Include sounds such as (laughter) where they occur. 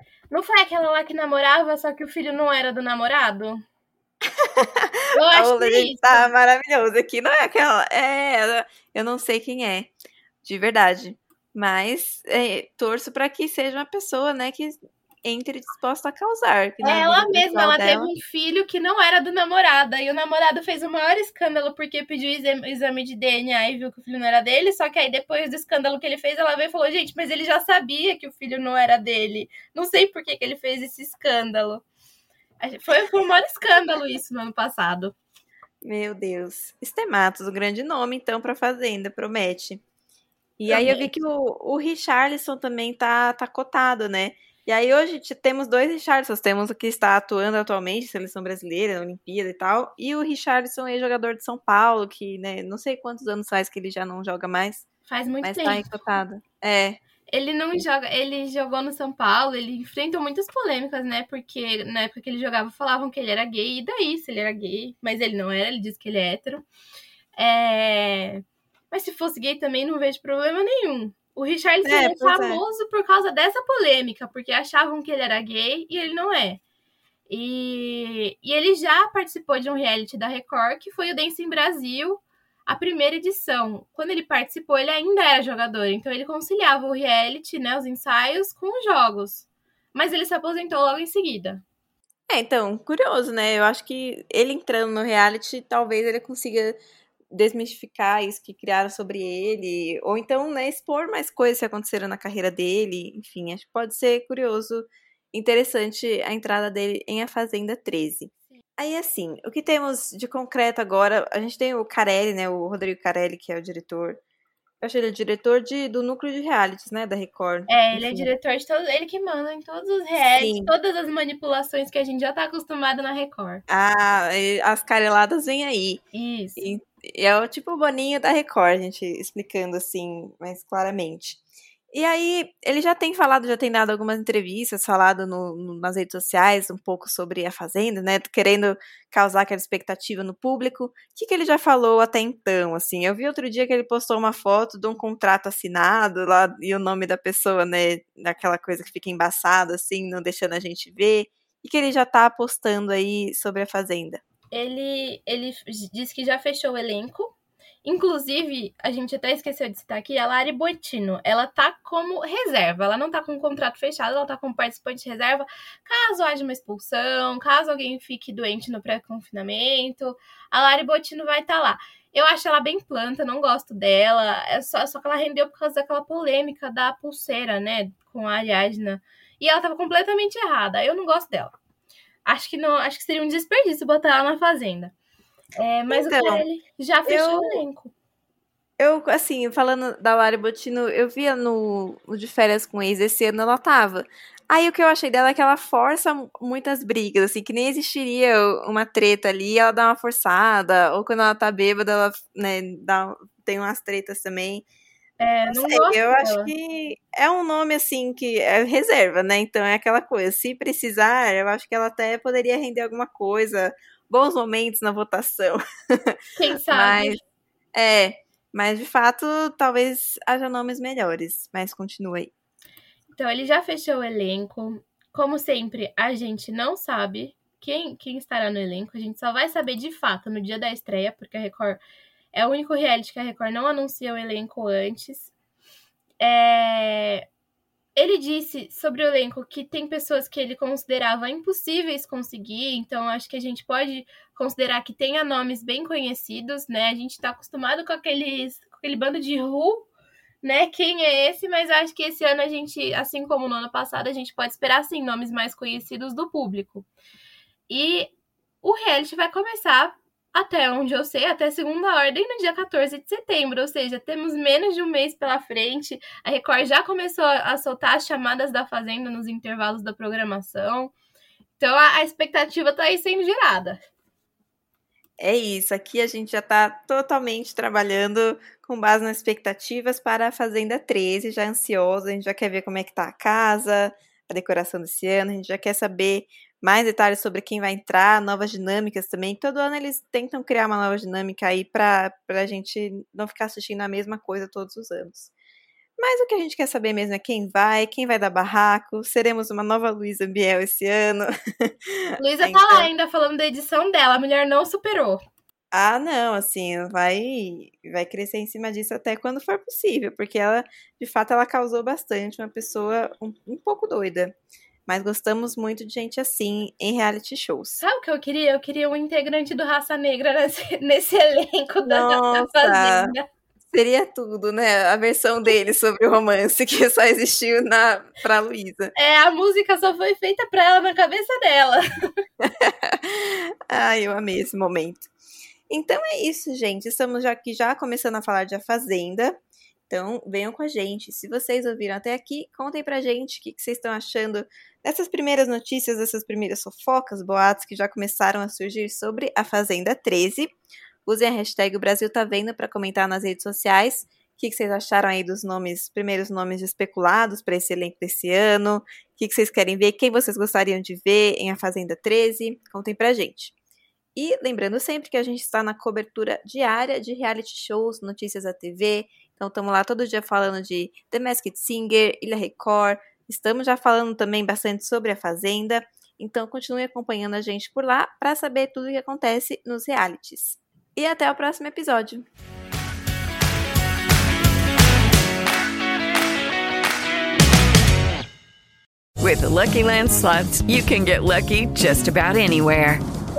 Não foi aquela lá que namorava, só que o filho não era do namorado? Eu (laughs) acho gente tá maravilhoso aqui. Não é aquela. É, eu não sei quem é, de verdade. Mas é, torço para que seja uma pessoa, né, que entre disposta a causar. É ela mesma, ela dela... teve um filho que não era do namorado. E o namorado fez o maior escândalo porque pediu exame de DNA e viu que o filho não era dele. Só que aí depois do escândalo que ele fez, ela veio e falou: gente, mas ele já sabia que o filho não era dele. Não sei por que, que ele fez esse escândalo. Foi, foi um maior escândalo isso no ano passado. Meu Deus. Estematos, o grande nome, então, para Fazenda, promete. E aí eu vi que o, o Richarlison também tá, tá cotado, né? E aí hoje temos dois Richarlisons. Temos o que está atuando atualmente, seleção brasileira, na Olimpíada e tal. E o Richarlison é jogador de São Paulo, que, né, não sei quantos anos faz que ele já não joga mais. Faz muito mas tempo. Mas tá cotado. É. Ele não joga, ele jogou no São Paulo, ele enfrentou muitas polêmicas, né? Porque na época que ele jogava falavam que ele era gay, e daí se ele era gay, mas ele não era, ele disse que ele é hétero. É... Mas se fosse gay também não vejo problema nenhum. O Richard é, é famoso é. por causa dessa polêmica, porque achavam que ele era gay e ele não é. E, e ele já participou de um reality da Record, que foi o Dance em Brasil, a primeira edição. Quando ele participou, ele ainda era jogador, então ele conciliava o reality, né, os ensaios, com os jogos. Mas ele se aposentou logo em seguida. É, então, curioso, né? Eu acho que ele entrando no reality, talvez ele consiga desmistificar isso que criaram sobre ele, ou então, né, expor mais coisas que aconteceram na carreira dele, enfim, acho que pode ser curioso, interessante a entrada dele em A Fazenda 13. Aí, assim, o que temos de concreto agora? A gente tem o Carelli, né? O Rodrigo Carelli, que é o diretor. Eu achei ele é diretor de, do núcleo de realities, né? Da Record. É, ele é diretor de todos. Ele que manda em todos os realities, Sim. todas as manipulações que a gente já tá acostumado na Record. Ah, as careladas vêm aí. Isso. E, é o tipo Boninho da Record, a gente explicando assim mais claramente. E aí, ele já tem falado, já tem dado algumas entrevistas, falado no, no, nas redes sociais um pouco sobre a Fazenda, né? Querendo causar aquela expectativa no público. O que, que ele já falou até então, assim? Eu vi outro dia que ele postou uma foto de um contrato assinado lá e o nome da pessoa, né? Daquela coisa que fica embaçada, assim, não deixando a gente ver. E que ele já tá apostando aí sobre a Fazenda. Ele, ele disse que já fechou o elenco Inclusive, a gente até esqueceu de citar aqui, a Lari Boitino, ela tá como reserva, ela não tá com um contrato fechado, ela tá como participante reserva, caso haja uma expulsão, caso alguém fique doente no pré-confinamento, a Lari Boitino vai estar tá lá. Eu acho ela bem planta, não gosto dela, é só, só que ela rendeu por causa daquela polêmica da pulseira, né, com a Ariadna, e ela tava completamente errada, eu não gosto dela. Acho que, não, acho que seria um desperdício botar ela na Fazenda. É, mas então, o Carelli já fechou eu, o elenco. Eu, assim, falando da Lara Botino, eu via no, no De Férias com Ex esse ano, ela tava. Aí o que eu achei dela é que ela força muitas brigas, assim, que nem existiria uma treta ali, ela dá uma forçada, ou quando ela tá bêbada, ela, né, dá, tem umas tretas também. É, não, não sei, eu dela. acho que é um nome assim que é reserva, né? Então é aquela coisa. Se precisar, eu acho que ela até poderia render alguma coisa, bons momentos na votação. (laughs) Quem sabe? Mas, é, mas de fato, talvez haja nomes melhores, mas continue aí. Então, ele já fechou o elenco. Como sempre, a gente não sabe quem, quem estará no elenco. A gente só vai saber de fato no dia da estreia, porque a Record é o único reality que a Record não anuncia o elenco antes. É... Ele disse sobre o elenco que tem pessoas que ele considerava impossíveis conseguir, então acho que a gente pode considerar que tenha nomes bem conhecidos, né? A gente está acostumado com, aqueles, com aquele bando de Who, né? Quem é esse? Mas acho que esse ano a gente, assim como no ano passado, a gente pode esperar sim nomes mais conhecidos do público. E o reality vai começar até onde eu sei, até segunda ordem no dia 14 de setembro, ou seja, temos menos de um mês pela frente. A Record já começou a soltar as chamadas da Fazenda nos intervalos da programação. Então a, expectativa está aí sendo gerada. É isso, aqui a gente já está totalmente trabalhando com base nas expectativas para a Fazenda 13, já ansiosa, a gente já quer ver como é que tá a casa, a decoração desse ano, a gente já quer saber mais detalhes sobre quem vai entrar, novas dinâmicas também. Todo ano eles tentam criar uma nova dinâmica aí para a gente não ficar assistindo a mesma coisa todos os anos. Mas o que a gente quer saber mesmo é quem vai, quem vai dar barraco. Seremos uma nova Luísa Biel esse ano. (laughs) Luísa então... tá lá então ainda falando da edição dela, a mulher não superou. Ah, não, assim, vai vai crescer em cima disso até quando for possível, porque ela, de fato, ela causou bastante, uma pessoa um, um pouco doida. Mas gostamos muito de gente assim em reality shows. Sabe o que eu queria? Eu queria um integrante do Raça Negra nesse, (laughs) nesse elenco da, da Fazenda. Seria tudo, né? A versão dele sobre o romance que só existiu na pra Luísa. É, a música só foi feita pra ela na cabeça dela. (laughs) Ai, eu amei esse momento. Então é isso, gente. Estamos já aqui já começando a falar de A Fazenda. Então, venham com a gente. Se vocês ouviram até aqui, contem pra gente o que, que vocês estão achando dessas primeiras notícias, dessas primeiras fofocas, boatos que já começaram a surgir sobre a Fazenda 13. Usem a hashtag Brasil tá vendo para comentar nas redes sociais. O que, que, vocês acharam aí dos nomes, primeiros nomes especulados para esse elenco desse ano? O que, que, vocês querem ver? Quem vocês gostariam de ver em A Fazenda 13? Contem pra gente. E lembrando sempre que a gente está na cobertura diária de reality shows, notícias da TV, então estamos lá todo dia falando de The Masked Singer, Ilha Record. Estamos já falando também bastante sobre a Fazenda. Então continue acompanhando a gente por lá para saber tudo o que acontece nos realities. E até o próximo episódio. With the Lucky Land slots, you can get lucky just about anywhere.